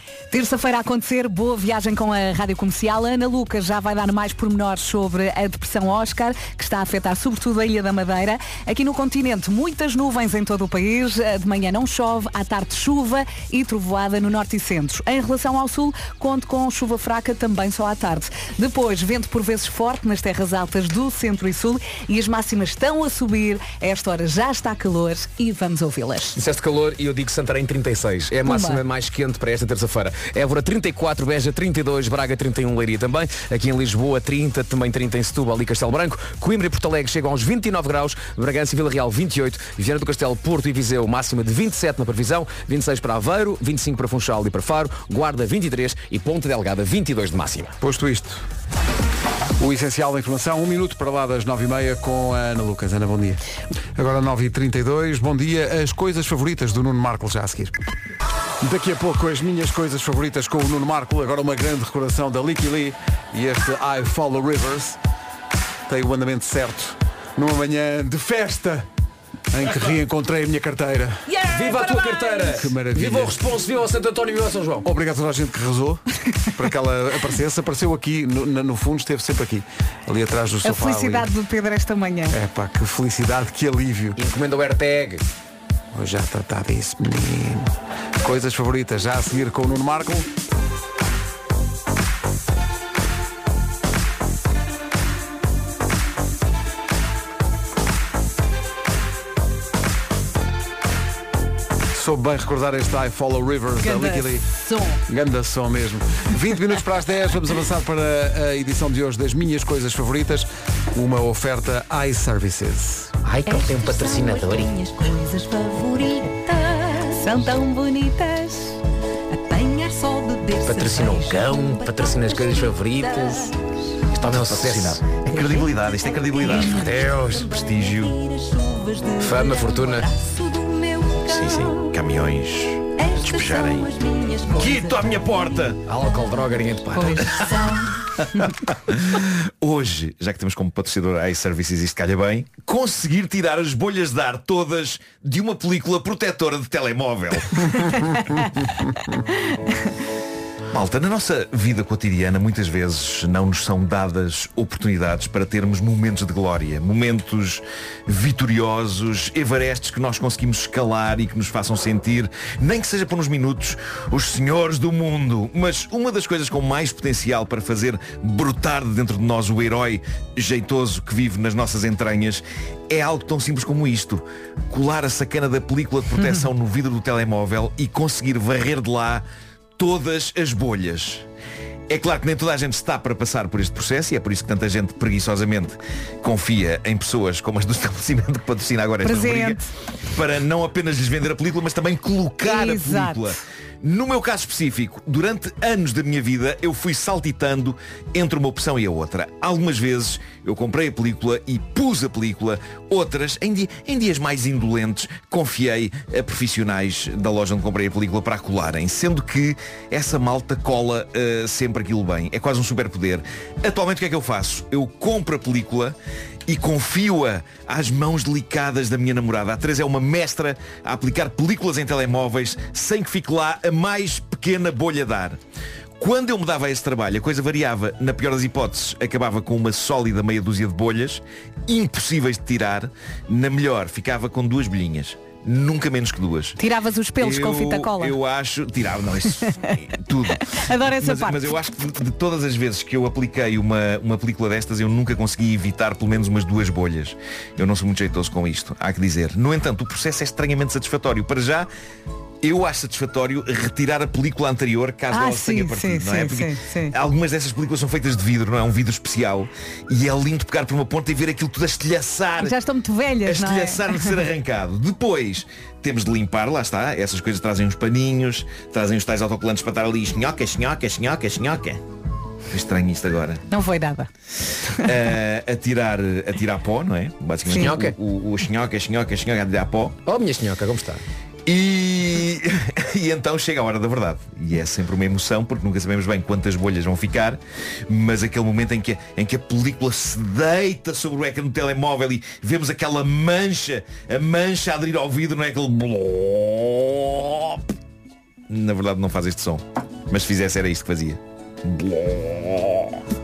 Terça-feira a acontecer, boa viagem com a Rádio Comercial. A Ana Lucas já vai dar mais pormenores sobre a depressão Oscar, que está a afetar sobretudo a Ilha da Madeira. Aqui no continente, muitas nuvens em todo o país. De manhã não chove, à tarde chuva e trovoada no norte e centro. Em relação ao sul, conto com chuva fraca também só à tarde. Depois, vento por vezes forte nas terras altas do centro e sul e as máximas estão a subir. A esta hora já está calor e vamos ouvi-las. Disseste calor e eu digo Santarém 36. É a Pumba. máxima mais quente para esta terça-feira. Évora 34, Beja 32, Braga 31, Leiria também. Aqui em Lisboa 30, também 30 em Setúbal e Castelo Branco. Coimbra e Porto Alegre chegam aos 29 graus. Bragança e Vila Real 28. Viana do Castelo, Porto e Viseu máxima de 27 na previsão. 26 para Aveiro, 25 para Funchal e para Faro. Guarda 23 e Ponta Delgada 22 de máxima. Posto isto, o essencial da informação, um minuto para lá das 9h30 com a Ana Lucas. Ana, bom dia. Agora 9h32, bom dia. As coisas favoritas do Nuno Marco já a seguir. Daqui a pouco as minhas coisas favoritas com o Nuno Marco, agora uma grande recordação da Licky Lee e este I Follow Rivers tem o andamento certo numa manhã de festa em que reencontrei a minha carteira. Viva a tua carteira! É Que maravilha. Viva o responso, viva o Santo António e viva o São João. Obrigado a toda a gente que rezou para que ela aparecesse. Apareceu aqui, no, na- no fundo, esteve sempre aqui, ali atrás do A sofá. ali. felicidade do Pedro esta manhã. É pá, que felicidade, que alívio. Encomenda o AirTag. Vou já tratar disso, menino. Coisas favoritas, já a seguir com o Nuno Marco. Soube bem recordar este I Follow Rivers da Ganda Licky Lee. som. Ganda som mesmo. 20 minutos para as 10, vamos avançar para a edição de hoje das minhas coisas favoritas. Uma oferta iServices. Ai, que ele tem um patrocinador. Minhas coisas favoritas são tão bonitas. Apanhar só beber. Patrocina um cão, patrocina as coisas favoritas. Está a patrocinado. É credibilidade, isto é credibilidade. Deus, prestígio. Fama, fortuna. Sim, sim. Caminhões a despejarem. Quito à minha porta! Álcool, droga, ninguém te para. Hoje, já que temos como patrocinador a iServices, isto calha bem, conseguir tirar as bolhas de ar todas de uma película protetora de telemóvel. Malta, na nossa vida cotidiana muitas vezes não nos são dadas oportunidades para termos momentos de glória, momentos vitoriosos, everestes que nós conseguimos escalar e que nos façam sentir, nem que seja por uns minutos, os senhores do mundo. Mas uma das coisas com mais potencial para fazer brotar de dentro de nós o herói jeitoso que vive nas nossas entranhas é algo tão simples como isto. Colar a sacana da película de proteção no vidro do telemóvel e conseguir varrer de lá todas as bolhas. É claro que nem toda a gente está para passar por este processo e é por isso que tanta gente preguiçosamente confia em pessoas como as do estabelecimento que patrocina agora esta Presente. rubrica para não apenas lhes vender a película, mas também colocar a Exato. película. No meu caso específico, durante anos da minha vida, eu fui saltitando entre uma opção e a outra. Algumas vezes eu comprei a película e pus a película. Outras, em, di- em dias mais indolentes, confiei a profissionais da loja onde comprei a película para a colarem. Sendo que essa malta cola ah, sempre aquilo bem. É quase um superpoder. Atualmente o que é que eu faço? Eu compro a película e confio-a às mãos delicadas da minha namorada. A Teresa é uma mestra a aplicar películas em telemóveis sem que fique lá a mais pequena bolha de ar. Quando eu me dava a esse trabalho, a coisa variava. Na pior das hipóteses, acabava com uma sólida meia dúzia de bolhas, impossíveis de tirar. Na melhor, ficava com duas bolhinhas. Nunca menos que duas. Tiravas os pelos com Eu- fita cola. Eu acho. Tirava, não, isso. tudo. Adoro essa mas, parte. mas eu acho que de, de todas as vezes que eu apliquei uma, uma película destas, eu nunca consegui evitar pelo menos umas duas bolhas. Eu não sou muito jeitoso com isto, há que dizer. No entanto, o processo é estranhamente satisfatório. Para já, eu acho satisfatório retirar a película anterior caso Ah, ela sim, tenha partido, sim, não é? sim, Porque sim, sim. Algumas dessas películas são feitas de vidro, não é? Um vidro especial. E é lindo pegar por uma ponta e ver aquilo tudo a estilhaçar Já estão muito velhas, não é? estilhaçar de ser arrancado. Depois temos de limpar, lá está, essas coisas trazem uns paninhos, trazem os tais autocolantes para estar ali, chinhoca, chinhoca, chinhoca, chinhoca. Foi estranho isto agora. Não foi nada. Eh, a, tirar, a tirar pó, não é? Basicamente. Sim. Chinhoca. O, o, o chinhoca, chinhoca, chinhoca a tirar pó. Oh, minha senhora, como está? E, e então chega a hora da verdade. E é sempre uma emoção, porque nunca sabemos bem quantas bolhas vão ficar, mas aquele momento em que, em que a película se deita sobre o ecrã do telemóvel e vemos aquela mancha, a mancha a aderir ao vidro, não é aquele blop. Na verdade não faz este som. Mas se fizesse era isto que fazia. Blop.